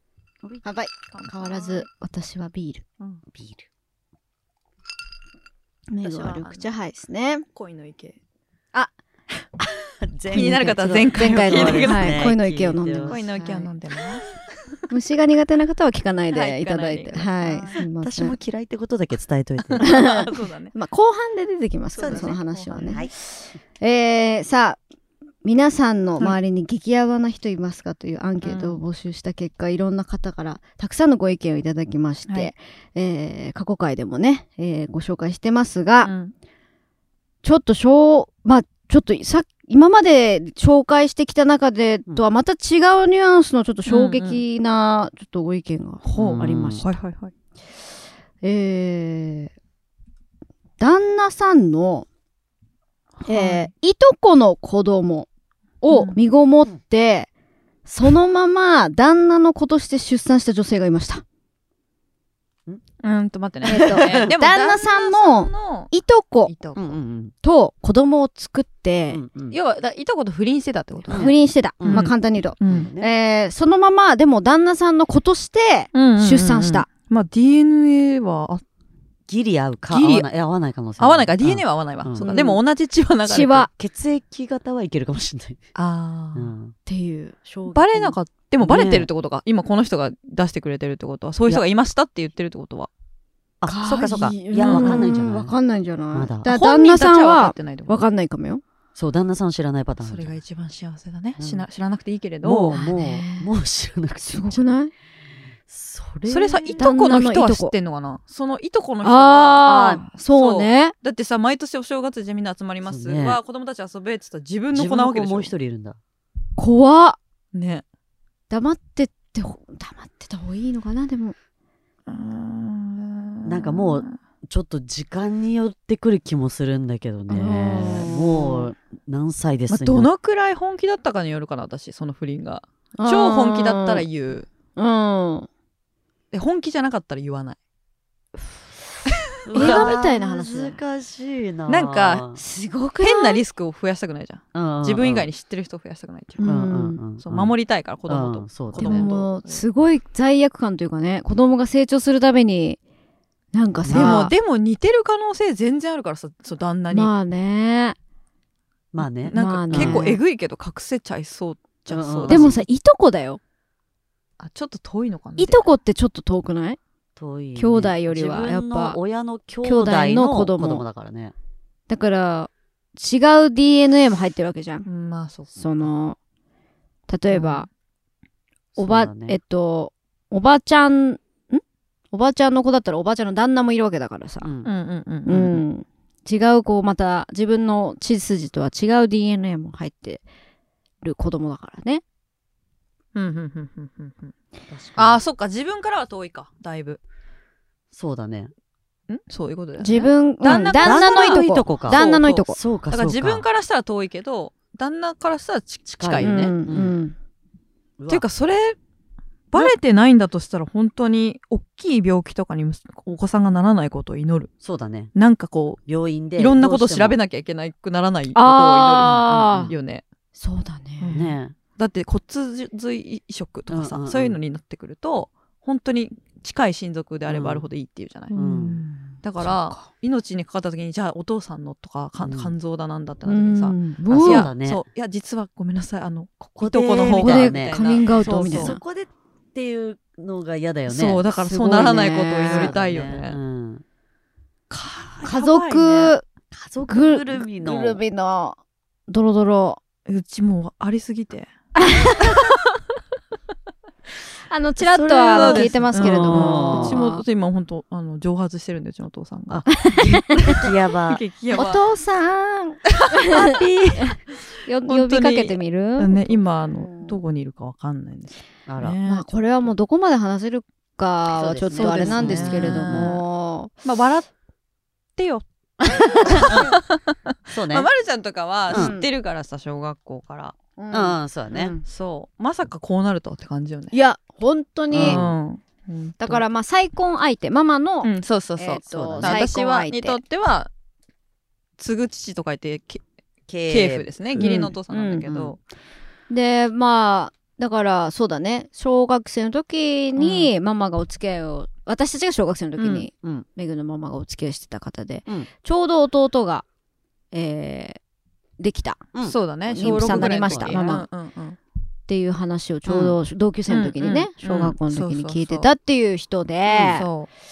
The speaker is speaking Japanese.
乾杯変わらず、私はビール。ビールメグ私はは緑茶杯ですね。恋の池。気になる方は前回前回の、聞いてくださいはい、恋の池を飲んでます。恋の池を飲んはでます。い虫が苦手な方は聞かないはでいいただいて。聞かないではい。すみません。私も嫌いってことだけ伝えといて そうだね。まあ、後半で出てきますから、そうそですねの話はね。はいえー、さあ、皆さんの周りに激ヤバな人いますかというアンケートを募集した結果、いろんな方からたくさんのご意見をいただきまして、はいえー過去回でもね、えーご紹介してますが、うんちょっとしょう、まあ、ちょっとさ今まで紹介してきた中でとはまた違うニュアンスのちょっと衝撃なちょっとご意見が、ほううんありました。はいはいはい。えー旦那さんの、はえーいとこの子供を身ごもって、そのまま旦那の子として出産した女性がいました。うーんと待ってね。えっとえーでも旦那さんも旦那さんのいとこいとうこんうんと子供を作ってう、んうん要はだいとこと不倫してたってこと不ね。倫してた。うんまあ簡単に言うと。うんねえーそのまま、でも旦那さんの子として出産し。うんうんうんた。まあ DNA はあギリ合うかギリ合わない合わないかもしれない合わないからうん DNA は合わないわうん。そうかでも同じ血は流れてる血は。血液型はいけるかもしれないあうあ。んっていう衝撃バレなかった。でもバレてるってことか。今この人が出してくれてるってことは、そういう人がいましたって言ってるってことは。あそっかそっかいいやわかんないんじゃうわないかんないんじゃないまだから本旦人那たちさんは分かっはてないってことわかんないかもよ。そう旦那さん知らないパターンそれが一番幸せだね。うん知ら知らなくていいけれもどう。もうもう知らなくていすいごくないそそれさ、いとこの人は知ってんのかなそのいとこの人はああ、そう。ね。だってさ、毎年お正月じゃあみんな集まりますそうねは、子供たち遊べって言ったら自分の自子分なのわけ子でしょ。もう一人いるんだ怖っね。黙ってってほ、黙ってた方がいいのかな、でも。ななんかもう、ちょっと時間によってくる気もするんだけどねうんもう何歳ですまあ、になっどのくらい本気だったかによるかな、私、その不倫が。超本気だったらい。言う。うん。で本気じゃなかったら言わない。映画みたいな話だよ難しいななんかすごくない変なリスクを増やしたくないじゃん。自分以外にに知ってる人を増やしたくないっていううか。んそう守りたいから、子供うんと。そうだ子でね供もとも。う、すごい罪悪感というかね、子供が成長するために、なんかでも、さ、でも似てる可能性全然あるからさ、そう旦那に。まあね。まあねななんんかか、まあね結構えぐいけど隠せちゃいそうじゃうんうんそうだしでもさ、いとこだよ。あちょっと遠いのかないとこってちょっと遠くない遠いね兄弟よりはやっぱ自分の親の兄兄弟弟のの子子供供だからねだから、違う DNA も入ってるわけじゃん。うんまあそうその、例えば、おば、そうだねえっと、おばちゃん、んおばちゃんの子だったらおばちゃんの旦那もいるわけだからさう。んうんうんうう。んうんん違う子、また自分の血筋とは違う DNA も入ってる子供だからね。うんうんうんうんうんうん確かにあーそっか自分からは遠いかだいぶそうだねんそういうことだよね自分、うん旦旦那那のいとこ。こか旦那のいとこ。そうかだそかうらか自分からしたら遠いけど旦那からしたらち近らいうんよね、うっんうんうわていうかそれバレてないんだとしたら本当に大きい病気とかにむすお子さんがならないことを祈るそうだねなんかこ病院うでいろんなことを調べななきゃいけなくならないことをあ祈るあ、よねそうだね。ねだって骨髄移植とかさ、うんうんうんそういうのになってくると本当に近い親族であればあるほどいいっていうじゃない、んだから命にかかった時にじゃあお父さんのとかかうん肝臓だなんだってうなった時にさ、ん。あういそうやわだねそういや実はごめんなさいあのここいとこの方ここがでみたいなカミングアウトみたいなそうそこでっていうのが嫌だよねそうだからそうならないことを祈りたいよそうだねうん家やばいね族家族ぐるみのぐるみのドロドロ。うちもうありすぎてあの、ちらっとはあの聞いてますけれども。あーうちも今本当あの蒸発してるんでうちのお父さんがあ激 ヤバ激ヤおバ父さん よ呼本当びにかけてみる、ね今あうんのどこにいるかわかんないんですあよら、ねまあ、これはもうどこまで話せるかはちょっとあれなんですけれども、まあ笑ってよそうねまあ、まるちゃんとかうはん知ってるからさ、小学校からうんうん、そうだね。そうまさかこうなるとはって感じよねいや本当に、うんうんだからまあ再婚相手ママの、うんそうそうそう、えーとそうだ再婚私は相手にとっては継ぐ父と書いてけ経継父ですねうん義理のお父さんなんだけど、でまあだからそうだね小学生の時にママがお付き合いを私たちが小学生の時に、うんめぐのママがお付き合いしてた方で、うんちょうど弟が、えーできたっうんそうだね妊婦小さん6になぐらりいまのした時ママうんうんうんていう話をちょうど同級生の時にね、うんうん小学校の時うんに聞いてたっていう人で、そ